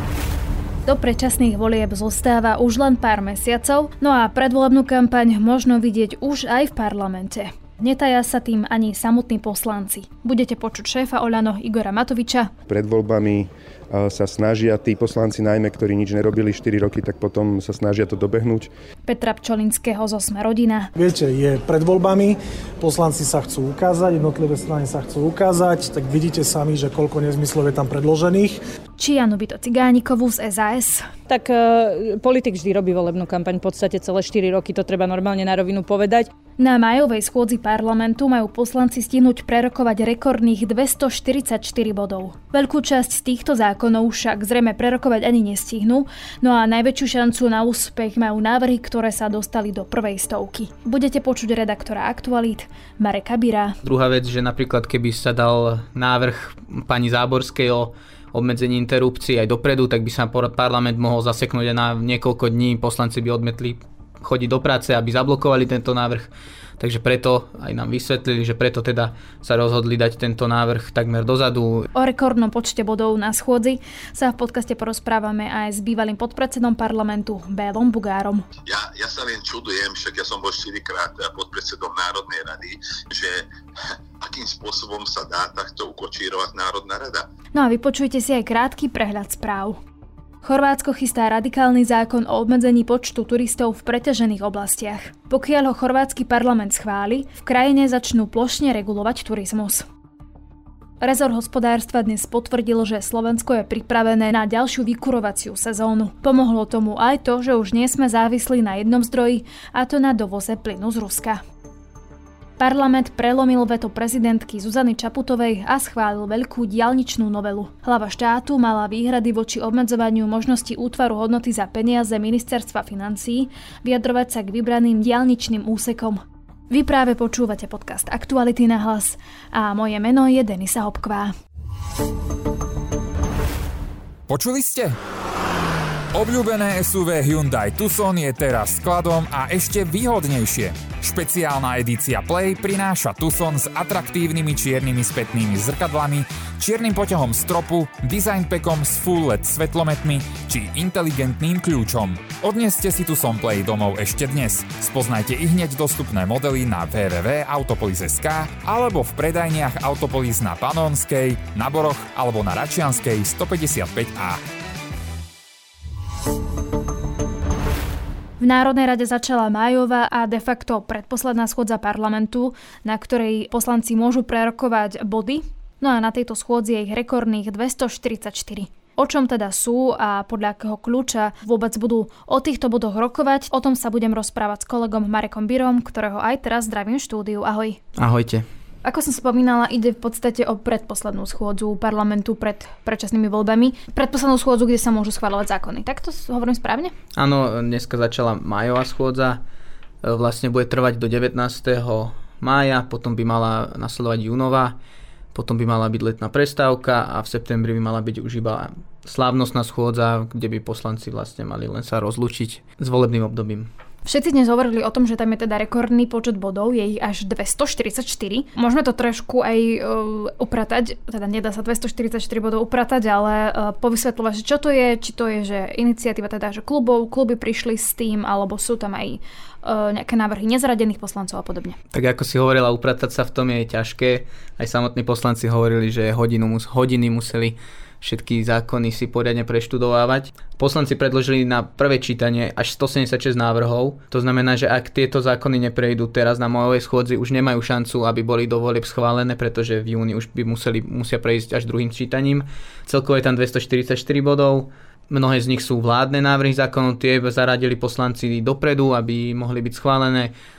Do predčasných volieb zostáva už len pár mesiacov, no a predvolebnú kampaň možno vidieť už aj v parlamente. Netaja sa tým ani samotní poslanci. Budete počuť šéfa Oľano Igora Matoviča. Pred voľbami sa snažia tí poslanci najmä, ktorí nič nerobili 4 roky, tak potom sa snažia to dobehnúť. Petra Pčolinského zo Sme rodina. Viete, je pred voľbami, poslanci sa chcú ukázať, jednotlivé strany sa chcú ukázať, tak vidíte sami, že koľko nezmyslov je tam predložených. Či Janu Byto Cigánikovu z SAS. Tak e, politik vždy robí volebnú kampaň, v podstate celé 4 roky, to treba normálne na rovinu povedať. Na majovej schôdzi parlamentu majú poslanci stihnúť prerokovať rekordných 244 bodov. Veľkú časť z týchto zákonov však zrejme prerokovať ani nestihnú, no a najväčšiu šancu na úspech majú návrhy, ktoré sa dostali do prvej stovky. Budete počuť redaktora Aktualit Mareka Bira. Druhá vec, že napríklad keby sa dal návrh pani Záborskej o obmedzení interrupcií aj dopredu, tak by sa parlament mohol zaseknúť aj na niekoľko dní. Poslanci by odmetli chodiť do práce, aby zablokovali tento návrh. Takže preto aj nám vysvetlili, že preto teda sa rozhodli dať tento návrh takmer dozadu. O rekordnom počte bodov na schôdzi sa v podcaste porozprávame aj s bývalým podpredsedom parlamentu Bélom Bugárom. Ja, ja sa len čudujem, však ja som bol 4 krát podpredsedom Národnej rady, že akým spôsobom sa dá takto ukočírovať Národná rada. No a vypočujte si aj krátky prehľad správ. Chorvátsko chystá radikálny zákon o obmedzení počtu turistov v preťažených oblastiach. Pokiaľ ho chorvátsky parlament schváli, v krajine začnú plošne regulovať turizmus. Rezor hospodárstva dnes potvrdil, že Slovensko je pripravené na ďalšiu vykurovaciu sezónu. Pomohlo tomu aj to, že už nie sme závislí na jednom zdroji, a to na dovoze plynu z Ruska. Parlament prelomil veto prezidentky Zuzany Čaputovej a schválil veľkú dialničnú novelu. Hlava štátu mala výhrady voči obmedzovaniu možnosti útvaru hodnoty za peniaze ministerstva financií vyjadrovať sa k vybraným dialničným úsekom. Vy práve počúvate podcast Aktuality na hlas a moje meno je Denisa Hopkvá. Počuli ste? Obľúbené SUV Hyundai Tucson je teraz skladom a ešte výhodnejšie. Špeciálna edícia Play prináša Tucson s atraktívnymi čiernymi spätnými zrkadlami, čiernym poťahom stropu, design packom s full LED svetlometmi či inteligentným kľúčom. Odneste si Tucson Play domov ešte dnes. Spoznajte i hneď dostupné modely na www.autopolis.sk alebo v predajniach Autopolis na Panonskej, na Boroch alebo na Račianskej 155A. V Národnej rade začala májová a de facto predposledná schôdza parlamentu, na ktorej poslanci môžu prerokovať body. No a na tejto schôdzi je ich rekordných 244. O čom teda sú a podľa akého kľúča vôbec budú o týchto bodoch rokovať, o tom sa budem rozprávať s kolegom Marekom Birom, ktorého aj teraz zdravím štúdiu. Ahoj. Ahojte. Ako som spomínala, ide v podstate o predposlednú schôdzu parlamentu pred predčasnými voľbami. Predposlednú schôdzu, kde sa môžu schváľovať zákony. Tak to hovorím správne? Áno, dneska začala majová schôdza. E, vlastne bude trvať do 19. mája, potom by mala nasledovať júnová, potom by mala byť letná prestávka a v septembri by mala byť už iba slávnostná schôdza, kde by poslanci vlastne mali len sa rozlučiť s volebným obdobím. Všetci dnes hovorili o tom, že tam je teda rekordný počet bodov, je ich až 244. Môžeme to trošku aj uh, upratať, teda nedá sa 244 bodov upratať, ale uh, povysvetľovať, čo to je, či to je, že iniciatíva teda, že klubov, kluby prišli s tým, alebo sú tam aj uh, nejaké návrhy nezradených poslancov a podobne. Tak ako si hovorila, upratať sa v tom je ťažké. Aj samotní poslanci hovorili, že hodinu, hodiny museli všetky zákony si poriadne preštudovávať. Poslanci predložili na prvé čítanie až 176 návrhov. To znamená, že ak tieto zákony neprejdú teraz na mojej schôdzi, už nemajú šancu, aby boli do volieb schválené, pretože v júni už by museli, musia prejsť až druhým čítaním. Celkovo je tam 244 bodov. Mnohé z nich sú vládne návrhy zákonov, tie zaradili poslanci dopredu, aby mohli byť schválené. E,